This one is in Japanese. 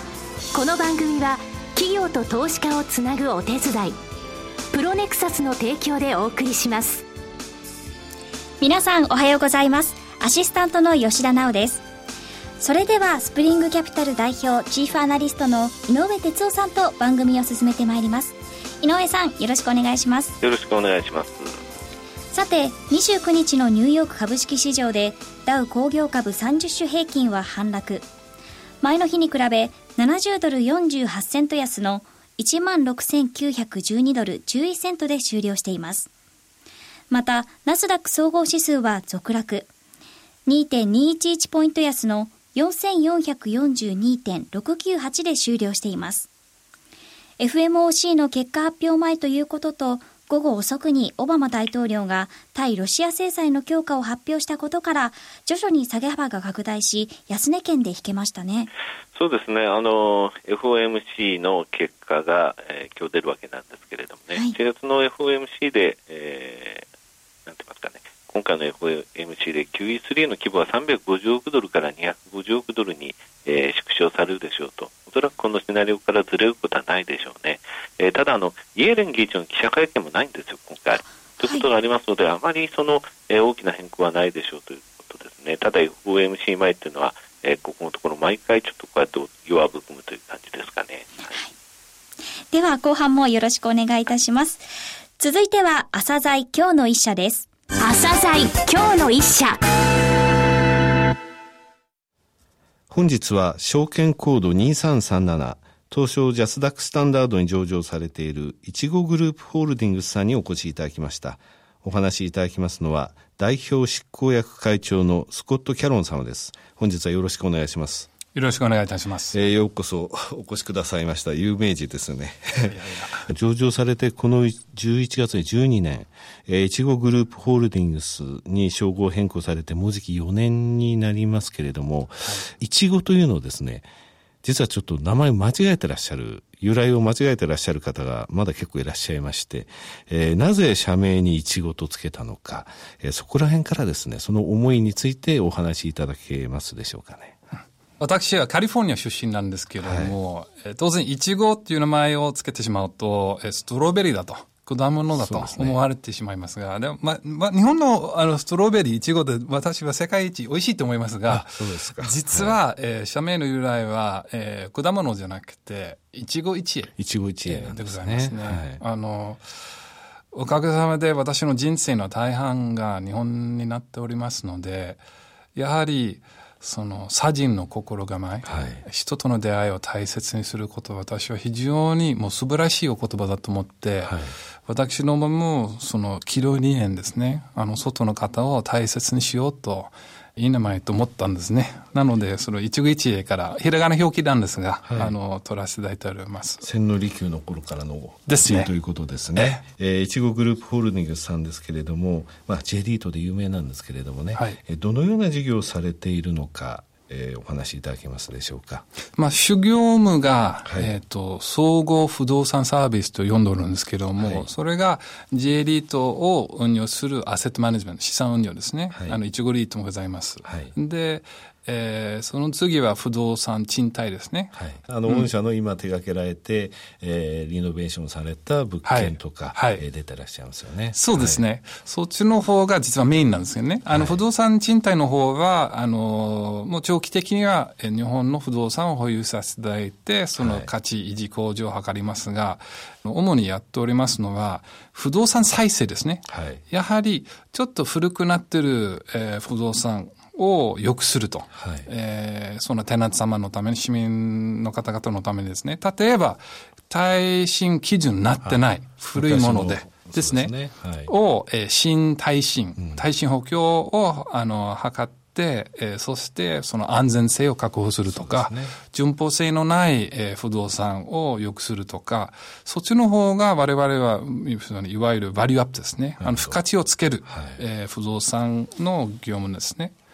この番組は企業と投資家をつなぐお手伝いプロネクサスの提供でお送りします。皆さんおはようございます。アシスタントの吉田直です。それではスプリングキャピタル代表チーフアナリストの井上哲夫さんと番組を進めてまいります。井上さんよろしくお願いします。よろしくお願いします。さて29日のニューヨーク株式市場でダウ工業株30種平均は反落。前の日に比べ70ドル48セント安の16,912ドル11セントで終了しています。またナスダック総合指数は続落。2.211ポイント安の4442.698で終了しています。FMOC の結果発表前ということと午後遅くにオバマ大統領が対ロシア制裁の強化を発表したことから徐々に下げ幅が拡大し安値圏で引けましたね。そうですね。あの FOMC の結果が、えー、今日出るわけなんですけれどもね、はい、1月の FOMC で、えー、なんて言いますかね。今回の FOMC で QE3 の規模は350億ドルから250億ドルに、えー、縮小されるでしょうと、おそらくこのシナリオからずれることはないでしょうね。えー、ただあの、イエレン議長の記者会見もないんですよ、今回。ということがありますので、はい、あまりその、えー、大きな変更はないでしょうということですね。ただ FOMC 前っていうのは、えー、ここのところ毎回ちょっとこうやって弱含むという感じですかね。はい、では後半もよろしくお願いいたします。続いては朝鮮今日の一社です。朝鮮今日の一社本日は証券コード2337東証ジャスダックスタンダードに上場されているいちごグループホールディングスさんにお越しいただきましたお話しいただきますのは代表執行役会長のスコット・キャロン様です本日はよろしくお願いしますよろしくお願いいたします。えー、ようこそ お越しくださいました。有名人ですね。上場されてこの11月に12年、えー、いちごグループホールディングスに称号変更されてもうじき4年になりますけれども、いちごというのをですね、実はちょっと名前間違えてらっしゃる、由来を間違えてらっしゃる方がまだ結構いらっしゃいまして、えー、なぜ社名にいちごとつけたのか、えー、そこら辺からですね、その思いについてお話しいただけますでしょうかね。私はカリフォルニア出身なんですけれども、はい、当然、イチゴっていう名前を付けてしまうと、ストロベリーだと。果物だと思われてしまいますが、で、ね、も、ま、ま、日本のあのストロベリー、イチゴで私は世界一美味しいと思いますが、すか実は、はい、えー、社名の由来は、えー、果物じゃなくて、イチゴ一会。イチゴ一会、ね、でございますね。はい、あの、おかげさまで私の人生の大半が日本になっておりますので、やはり、その左人の心構え、はい、人との出会いを大切にすることは私は非常にもう素晴らしいお言葉だと思って、はい、私のもその軌道理念ですね。あの外の方を大切にしようといい名前と思ったんですね。なので、その一期一会から、ひらがな表記なんですが、はい、あの、取らせていただいております。千利休の頃からのですね。ということですね。えー、いちごグループホールディングスさんですけれども、まあ、J リートで有名なんですけれどもね、はい、どのような事業をされているのか、えー、お話しいただけますでしょうか？まあ、主業務が、はい、えっ、ー、と、総合不動産サービスと呼んでおるんですけれども、はい、それが J リートを運用するアセットマネジメント、資産運用ですね。はい、あの、いちごリートもございます。はい、で、えー、その次は不動産賃貸ですね。はい。あの、御社の今手掛けられて、うん、えー、リノベーションされた物件とか、はい、えー、出てらっしゃいますよね。そうですね、はい、そっちの方が実はメインなんですよね。あの、不動産賃貸の方は、あの、もう長期的には、え日本の不動産を保有させていただいて、その価値維持向上を図りますが、主にやっておりますのは、不動産再生ですね。はい、やはり、ちょっと古くなってる、えー、不動産、を良くすると。はい、えー、そのテナント様のために、市民の方々のためにですね。例えば、耐震基準になってない、古いもので。ですね。すねはい、を、えー、新耐震、耐震補強を、あの、測って、えー、そしてその安全性を確保するとか、ね、順法性のない、えー、不動産を良くするとか、そっちの方が我々はいわゆるバリューアップですね。あの、付加値をつける、はい、えー、不動産の業務ですね。